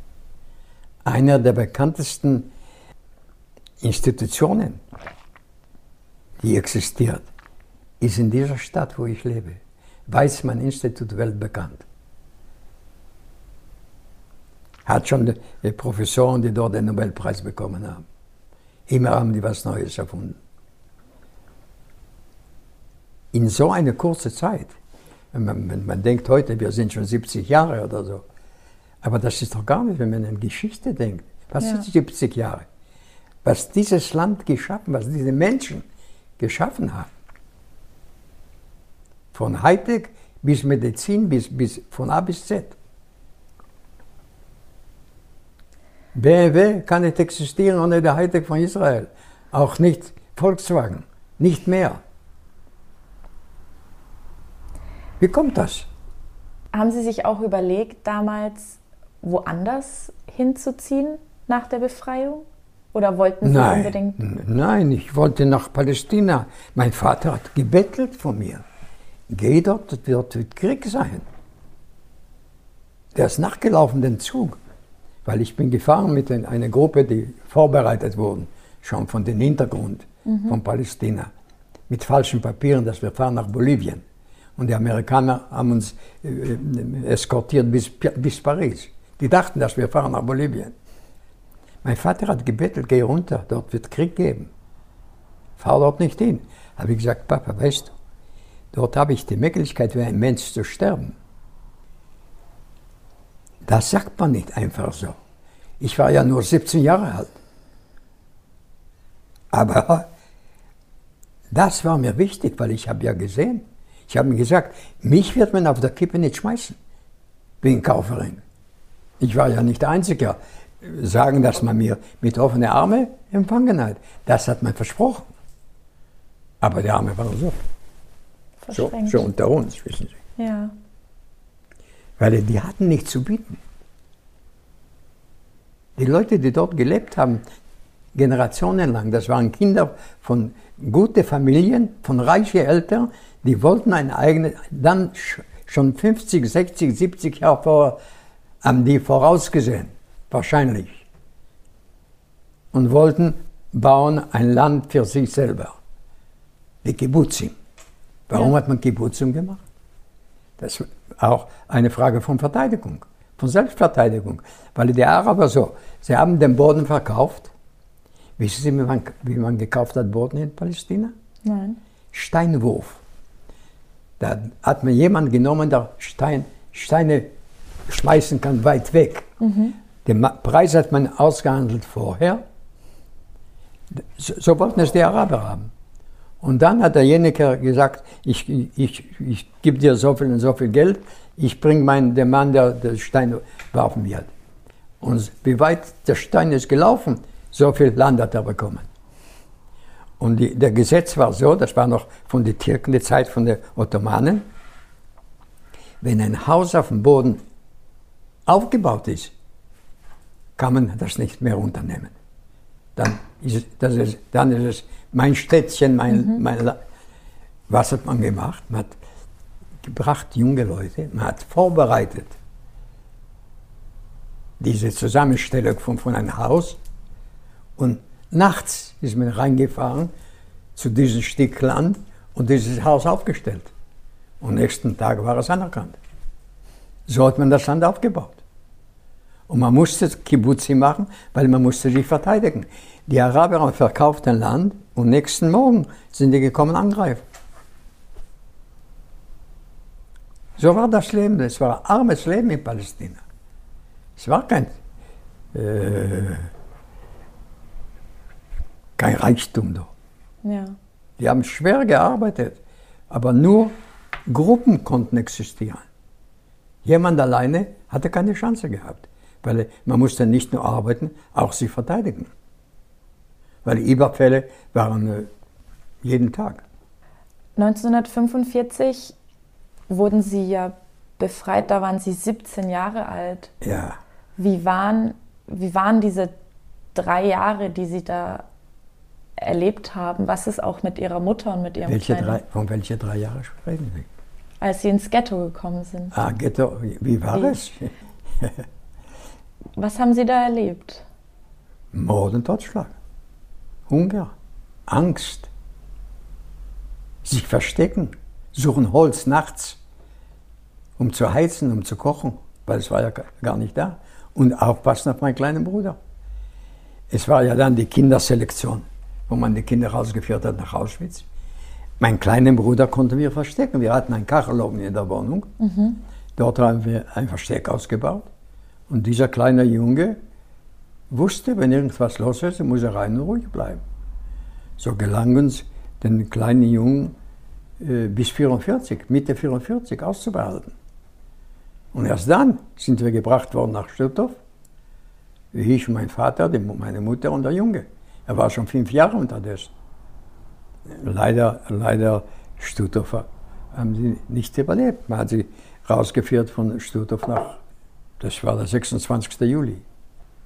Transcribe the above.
Einer der bekanntesten Institutionen, die existiert, ist in dieser Stadt, wo ich lebe. Weizmann-Institut weltbekannt. Hat schon die Professoren, die dort den Nobelpreis bekommen haben. Immer haben die was Neues erfunden. in so eine kurze Zeit. Man, man, man, denkt heute, wir sind schon 70 Jahre oder so. Aber das ist doch gar nicht, wenn man an Geschichte denkt. Was ja. sind 70 Jahre? Was dieses Land geschaffen, was diese Menschen geschaffen haben. Von Hightech bis Medizin, bis, bis von A bis Z. BMW kann nicht existieren ohne der Hightech von Israel. Auch nicht Volkswagen. Nicht mehr. Wie kommt das? Haben Sie sich auch überlegt, damals woanders hinzuziehen nach der Befreiung? Oder wollten Sie nein, unbedingt? Nein, ich wollte nach Palästina. Mein Vater hat gebettelt von mir. Geh dort, dort wird Krieg sein. Der ist nachgelaufen, den Zug. Weil ich bin gefahren mit einer Gruppe, die vorbereitet wurden, schon von dem Hintergrund mhm. von Palästina. Mit falschen Papieren, dass wir fahren nach Bolivien. Und die Amerikaner haben uns äh, äh, eskortiert bis, bis Paris. Die dachten, dass wir fahren nach Bolivien. Mein Vater hat gebettelt, geh runter, dort wird Krieg geben. Fahr dort nicht hin. Habe ich gesagt, Papa, weißt du, dort habe ich die Möglichkeit, wie ein Mensch zu sterben. Das sagt man nicht einfach so. Ich war ja nur 17 Jahre alt. Aber das war mir wichtig, weil ich habe ja gesehen, ich habe mir gesagt, mich wird man auf der Kippe nicht schmeißen, wegen Kaufering. Ich war ja nicht der Einzige. Sagen, dass man mir mit offenen Armen empfangen hat, das hat man versprochen. Aber die Arme waren so. So, so unter uns, wissen Sie. Ja. Weil die hatten nichts zu bieten. Die Leute, die dort gelebt haben, generationenlang, das waren Kinder von guten Familien, von reichen Eltern, die wollten ein eigenes, dann schon 50, 60, 70 Jahre vorher haben die vorausgesehen, wahrscheinlich, und wollten bauen ein Land für sich selber. Die Kibbutzim. Warum ja. hat man Kibbutzim gemacht? Das ist auch eine Frage von Verteidigung, von Selbstverteidigung. Weil die Araber so, sie haben den Boden verkauft. Wissen Sie, wie man, wie man gekauft hat Boden in Palästina? Nein. Steinwurf. Da hat man jemanden genommen, der Stein, Steine schmeißen kann, weit weg. Mhm. Den Preis hat man ausgehandelt vorher. So, so, wollten es die Araber haben. Und dann hat derjenige gesagt, ich, ich, ich gebe dir so viel und so viel Geld, ich bringe den Mann, der den Stein werfen wird. Und wie weit der Stein ist gelaufen, so viel Land hat er bekommen. Und die, der Gesetz war so, das war noch von den Türken, die Zeit von den Ottomanen, wenn ein Haus auf dem Boden aufgebaut ist, kann man das nicht mehr unternehmen. Dann ist, das ist, dann ist es mein Städtchen, mein, mhm. mein Was hat man gemacht? Man hat gebracht junge Leute, man hat vorbereitet diese Zusammenstellung von, von einem Haus und Nachts ist man reingefahren zu diesem Stück Land und dieses Haus aufgestellt. Und nächsten Tag war es anerkannt. So hat man das Land aufgebaut. Und man musste Kibbuzi machen, weil man musste sich verteidigen. Die Araber haben verkauft ein Land und nächsten Morgen sind die gekommen angreifen. So war das Leben. Es war ein armes Leben in Palästina. Es war kein äh, kein Reichtum da. Ja. Die haben schwer gearbeitet, aber nur Gruppen konnten existieren. Jemand alleine hatte keine Chance gehabt, weil man musste nicht nur arbeiten, auch sich verteidigen. Weil die Überfälle waren äh, jeden Tag. 1945 wurden Sie ja befreit, da waren Sie 17 Jahre alt. Ja. Wie waren, wie waren diese drei Jahre, die Sie da erlebt haben, was ist auch mit ihrer Mutter und mit ihrem welche kleinen... Drei, von welchen drei Jahren sprechen Sie? Als Sie ins Ghetto gekommen sind. Ah, Ghetto, wie war wie? es? was haben Sie da erlebt? Mord und Totschlag, Hunger, Angst, sich verstecken, suchen Holz nachts, um zu heizen, um zu kochen, weil es war ja gar nicht da. Und aufpassen auf meinen kleinen Bruder. Es war ja dann die Kinderselektion wo man die Kinder rausgeführt hat nach Auschwitz. Meinen kleinen Bruder konnten wir verstecken. Wir hatten einen Kachelofen in der Wohnung. Dort haben wir ein Versteck ausgebaut. Und dieser kleine Junge wusste, wenn irgendwas los ist, muss er rein und ruhig bleiben. So gelang uns, den kleinen Jungen äh, bis 44, Mitte 44 auszubehalten. Und erst dann sind wir gebracht worden nach Stutthof. Ich, mein Vater, meine Mutter und der Junge. Er war schon fünf Jahre unterdessen. Leider, leider Stutthof haben sie nicht überlebt. Man hat sie rausgeführt von Stutthof nach, das war der 26. Juli.